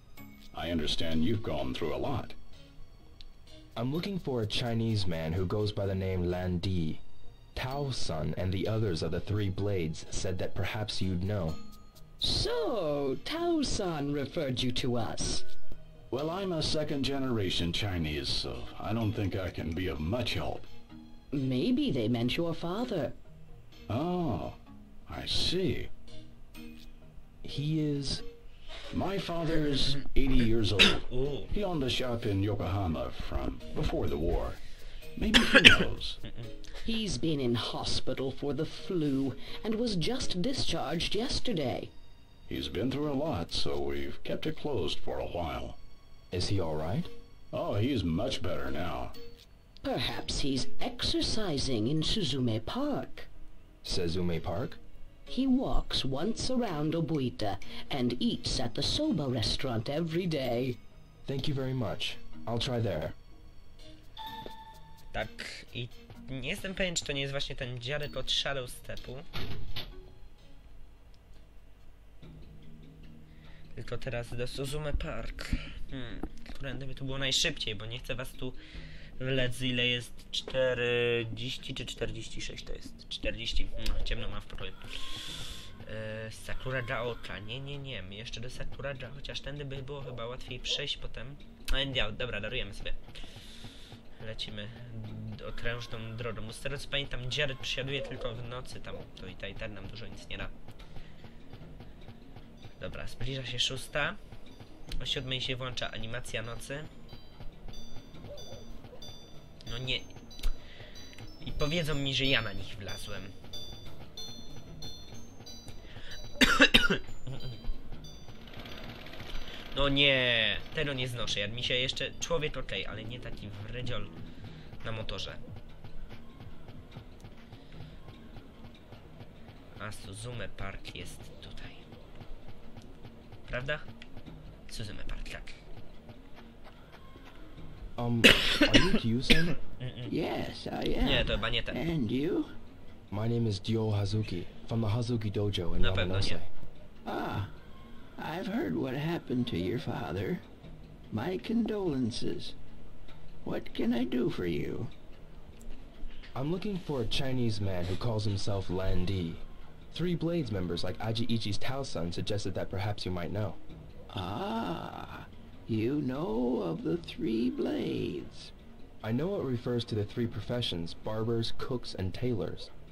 I understand you've gone through a lot. I'm looking for a Chinese man who goes by the name Lan Di. Tao Sun and the others of the Three Blades said that perhaps you'd know. So, Tao Sun referred you to us. Well, I'm a second-generation Chinese, so I don't think I can be of much help. Maybe they meant your father. Oh, I see. He is... My father is 80 years old. He owned a shop in Yokohama from before the war. Maybe he knows. He's been in hospital for the flu and was just discharged yesterday. He's been through a lot, so we've kept it closed for a while. Is he alright? Oh, he's much better now. Perhaps he's exercising in Suzume Park. Sezume Park? He walks once around Obuita and eats at the soba restaurant every day. Thank you very much. I'll try there. Tak, i nie jestem pewien, czy to nie jest właśnie ten dziadek od Shadow Stepu. Tylko teraz do Suzume Park. Hmm, którędy by tu było najszybciej, bo nie chcę was tu wlec, ile jest? 40 czy 46 to jest? 40, no, ciemno mam w pokoju. E, Sakura Jaoka, nie, nie, nie, jeszcze do Sakura Ja, chociaż tędy by było chyba łatwiej przejść potem. Ale nie, dobra, darujemy sobie. Lecimy okrężną drogą, bo z tego co pamiętam dziadek przysiaduje tylko w nocy tam, to i ta i nam dużo nic nie da. Dobra, zbliża się szósta. O siódmej się włącza animacja nocy. no nie. I powiedzą mi, że ja na nich wlazłem. No nie, tego nie znoszę. Jak mi się jeszcze człowiek okej, ale nie taki wredziol na motorze. A Suzume Park jest tutaj. Prawda? Suzume Park, tak. Um, are you? Yes, I am. Nie, to chyba nie ten. And you? My name is Dio Hazuki from the Hazuki Dojo in Na pewno nie. Ah, I've heard what happened to your father. My condolences. What can I do for you? I'm looking for a Chinese man who calls himself Lan Di. Three Blades members like Aji Ichi's Tao-san suggested that perhaps you might know. Ah, you know of the Three Blades. I know it refers to the three professions, barbers, cooks, and tailors.